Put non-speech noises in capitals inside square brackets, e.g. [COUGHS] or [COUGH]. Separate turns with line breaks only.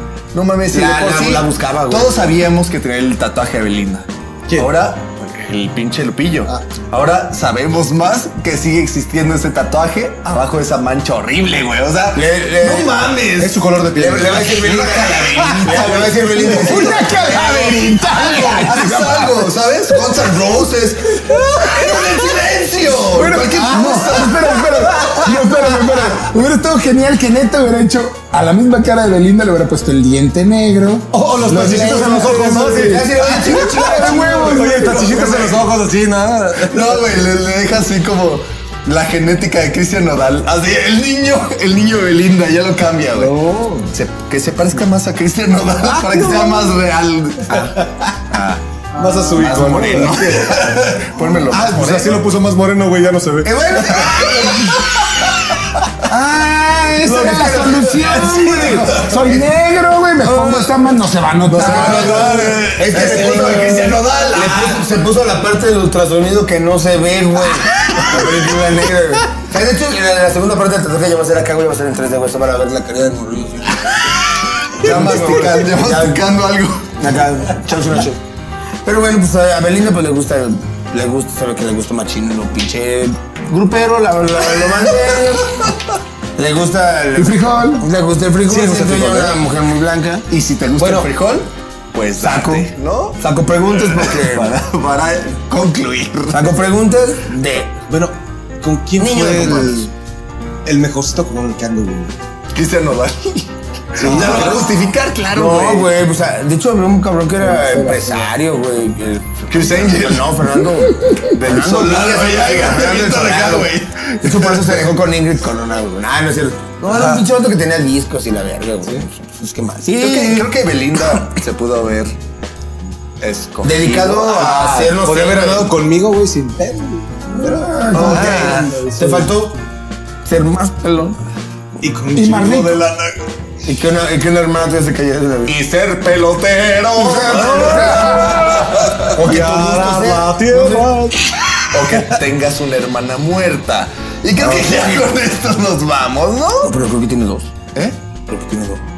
No mames, si
La-
de por
la- la buscaba, güey.
Todos sabíamos que tenía el tatuaje de Belinda.
¿Quién?
Ahora, el pinche Lupillo. Ahora sabemos más que sigue existiendo ese tatuaje abajo de esa mancha horrible, güey. O sea,
Le- le-
no mames.
Es su color de piel.
Le le va a decir Belinda.
[LAUGHS]
Le va a decir Belinda.
Una Haces algo, ¿sabes? Guns N' Roses. ¡Eres el silencio! Cualquier cosa.
Espera, espera. No, espera, espera. Hubiera estado genial que Neto hubiera hecho a la misma cara de Belinda, le hubiera puesto el diente negro.
O los tachichitos en los ojos, ¿no?
Sí.
Sí. Oye, tachichitos en los ojos, así, nada.
No, güey, le, le deja así como la genética de Cristian Nodal. Así, el niño, el niño Belinda, ya lo cambia, güey. Se- que se parezca más a Cristian Nodal para que sea más real.
Más a su hijo.
más
¿no?
moreno.
[LAUGHS]
Pónmelo.
Ah,
más
pues
moreno.
así lo puso más moreno, güey, ya no se ve.
Eh, bueno,
Ah, esa era la solución, güey. Soy negro, güey. Me pongo esta mano, Oh. no se va a notar.
es que se puso Este de Cristian Nodal. Ah.
Le puso- se puso la parte del ultrasonido que no se ve, güey.
Ah.
La película negra, güey. O sea, De hecho, la, la segunda parte del tatuaje ya va a ser acá, güey, va a ser en 3D, güey, eso para ver la calidad de morrillo.
Ya masticando, ya masticando algo.
Acá, chance una chance. Pero bueno, pues a a Belinda pues le gusta, le gusta, sabe que le gusta machín, lo pinche grupero, la, la, lo bandero. Le gusta el,
El frijol.
Le gusta el frijol,
Sí, le gusta el
siento yo,
frijol, ¿eh?
una mujer muy blanca.
Y si te gusta
Bueno,
el frijol, pues
Saco,
date, ¿no?
saco preguntas porque...
[LAUGHS] Para, para concluir.
Saco preguntas de
Bueno, ¿con quién
Niño de
fue
comandos.
el, el mejorcito con el que ando, güey?
Cristian
[LAUGHS]
Nodal. ya lo va a justificar, claro,
No, güey, pues, ah, de hecho había un cabrón que era empresario, güey. que-
Chris Angel.
No, Fernando.
Del solar, güey.
Fernando
ya, ya,
Solano.
viento de acá, güey.
De hecho, por eso se dejó con Ingrid Corona, güey. Nah, no es cierto. No, era un pinche vato que tenía discos y la verga, güey. Pues qué más. Sí,
Creo que, creo que Belinda [COUGHS] se pudo haber Ah, escogido.
Dedicado a hacer,
[LAUGHS]
no
Podría
sé,
haber
güey.
andado conmigo, güey, sin pedo.
Ah, Te faltó ser más pelón.
Y con un
Y
chingo
Marlene.
de la...
Y que una, y que una hermana tuya se cayera de la vida.
Y ser pelotero.
O que
Y
tu gusto
arar la
sea-
tierra.
o que tengas una hermana muerta. Y creo que ya con esto nos vamos, ¿no?
No, pero creo que tiene dos.
¿Eh?
Creo que tiene dos.